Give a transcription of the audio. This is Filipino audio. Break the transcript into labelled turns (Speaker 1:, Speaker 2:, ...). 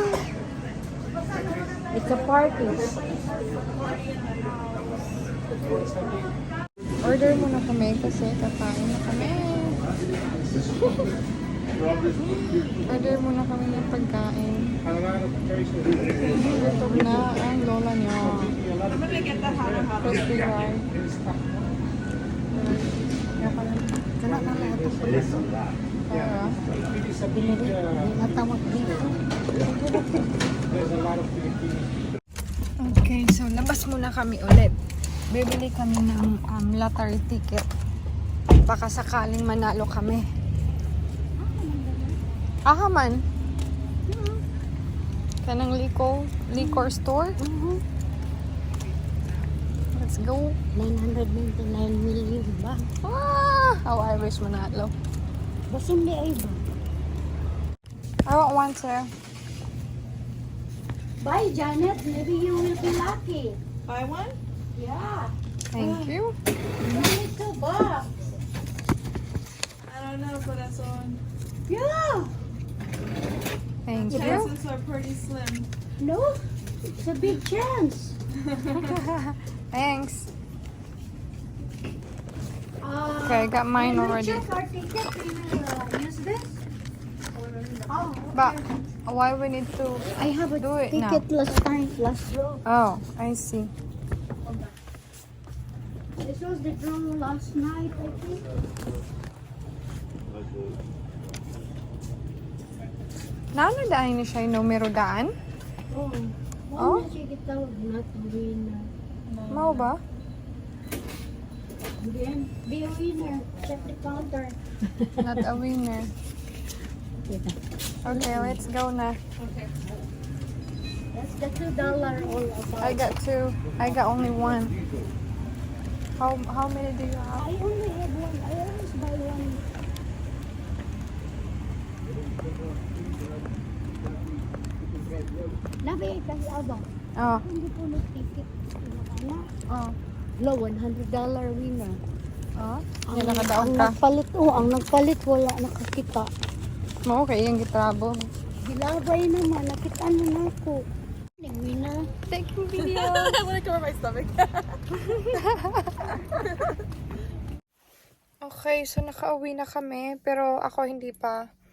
Speaker 1: Order muna kami kasi kakain na kami. Order muna kami ng pagkain. Gutom na ang lola niya. Crispy rice.
Speaker 2: Kana na lahat ang puso.
Speaker 1: Para.
Speaker 2: Sa binili, natawag dito.
Speaker 1: Okay, so labas muna kami ulit. Bibili kami ng um, lottery ticket. Baka sakaling manalo kami. Aha man. Kanang liquor, liquor store.
Speaker 2: Mhm.
Speaker 1: Let's go.
Speaker 2: 999 million ba?
Speaker 1: Ah, how I wish manalo.
Speaker 2: Basta hindi ay ba?
Speaker 1: I want one, sir.
Speaker 2: Bye, Janet. Maybe you will be lucky.
Speaker 3: Buy one?
Speaker 2: Yeah.
Speaker 1: Thank you.
Speaker 2: Only two bucks.
Speaker 3: I don't know, but that's on.
Speaker 2: Yeah.
Speaker 1: Thank you.
Speaker 3: Chances are pretty slim.
Speaker 2: No, it's a big chance.
Speaker 1: Thanks.
Speaker 2: Uh,
Speaker 1: Okay, I got mine already.
Speaker 2: check our ticket. We uh, use this.
Speaker 1: But why we need to?
Speaker 2: I have a
Speaker 1: Do it now.
Speaker 2: ticket last time, last draw.
Speaker 1: Oh, I see.
Speaker 2: This was the draw last night, I think.
Speaker 1: Naano daan ni siya yung numero daan?
Speaker 2: Oh.
Speaker 1: Oh?
Speaker 2: Wala siya gitawag na winner.
Speaker 1: Mao ba?
Speaker 2: Then, be a winner. Check the counter.
Speaker 1: Not a winner. Okay, let's go na.
Speaker 2: That's the two dollar all about.
Speaker 1: I got two. I got only one. How how many do you have?
Speaker 2: I only have one. I always buy one. Labi kasi abang.
Speaker 1: Oh,
Speaker 2: Hindi po nag-ticket.
Speaker 1: Oh,
Speaker 2: Lo, $100 winner.
Speaker 1: oh.
Speaker 2: Ang, ang nagpalit, oh, ang nagpalit wala nakakita.
Speaker 1: Mo okay yung gitrabo.
Speaker 2: Hilabay naman, nakita na na ako. Winner.
Speaker 1: Taking video.
Speaker 3: I want to cover my stomach.
Speaker 1: Okay, so nakauwi na kami, pero ako hindi pa.